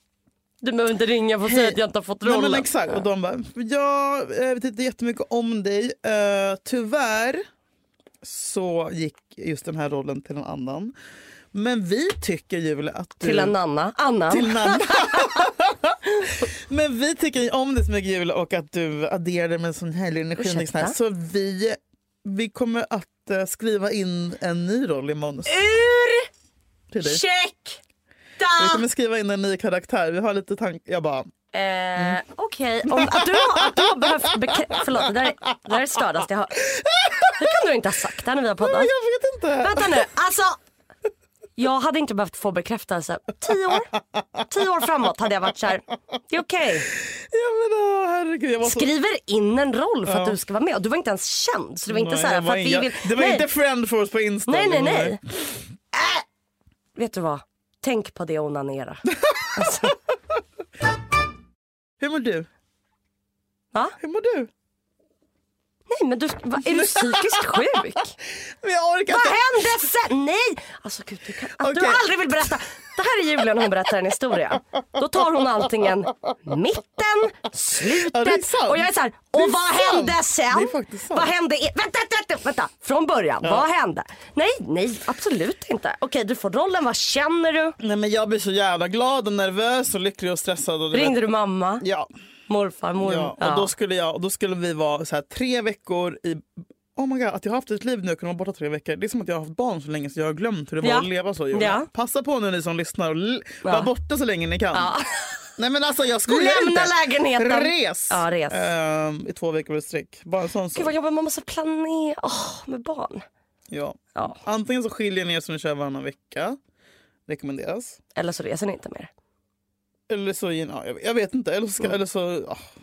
Du behöver inte ringa för att säga att jag inte har fått Nej, rollen. men exakt. Och de bara, ja, jag eh, vet inte jättemycket om dig. Eh, tyvärr så gick just den här rollen till en annan. Men vi tycker Julia att du... Till en Anna. Mm. Anna. till en annan. Men vi tycker ju om det så mycket Julia och att du adderade med en sån härlig energi. och Ursäkta? sånt här. Så vi, vi kommer att eh, skriva in en ny roll i manus Ursäkta! till dig. Vi kommer skriva in en ny karaktär. Vi har lite tankar. Jag bara, Eh, Okej, om- att, du har- att du har behövt bekrä- Förlåt, det där är det, där är det stördaste jag har Hur kan du inte ha sagt det här när vi har poddat? jag vet inte. Vänta nu, alltså. Jag hade inte behövt få bekräftelse. Tio år, tio år framåt hade jag varit så här. Det är okej. Jag menar, herregud. Jag var så... Skriver in en roll för att du ska vara med. Och du var inte ens känd. Så det var inte så här, jag för var att vi inga- vill... Det var nej, inte friend for us på Insta. eh, nej, nej, nej. Äh! Vet du vad? Tänk på det och onanera. Alltså, Hur mår du? va? Hur mår du? Nej men du, va, är du psykiskt sjuk? Men jag orkar Vad inte. hände sen? Nej! Alltså gud, du kan, att du Okej. aldrig vill berätta. Det här är julen hon berättar en historia. Då tar hon antingen mitten, Ja, slutet det är sant. och jag är så här, Det är och vad sant. hände sen? Det är faktiskt sant. Vad hände? I, vänta, vänta, vänta, från början. Vad hände? Nej, nej, absolut inte. Okej, du får rollen. Vad känner du? Nej, men jag blir så jävla glad och nervös och lycklig och stressad. Och du Ringde vet- du mamma, Ja. morfar, mormor? ja. Och då skulle, jag, och då skulle vi vara så här, tre veckor i... Oh my god, att jag har haft ett liv nu och kunnat vara borta tre veckor. Det är som att jag har haft barn så länge så jag har glömt hur det Ja. var att leva så. Julia. Ja. Passa på nu ni som lyssnar och l- Ja. var borta så länge ni kan. Ja. Nej men alltså jag skulle Lämna inte. lägenheten. Res! Ja, res. Ehm, I två veckor i sträck. Bara en sån Gud vad sak. jobbigt, man måste planera Åh, med barn. Ja. Ja. Antingen så skiljer ni er så ni kör varannan vecka. Rekommenderas. Eller så reser ni inte mer. Eller så, ja, jag- jag vet inte. Eller så, ska, Mm. eller så ah,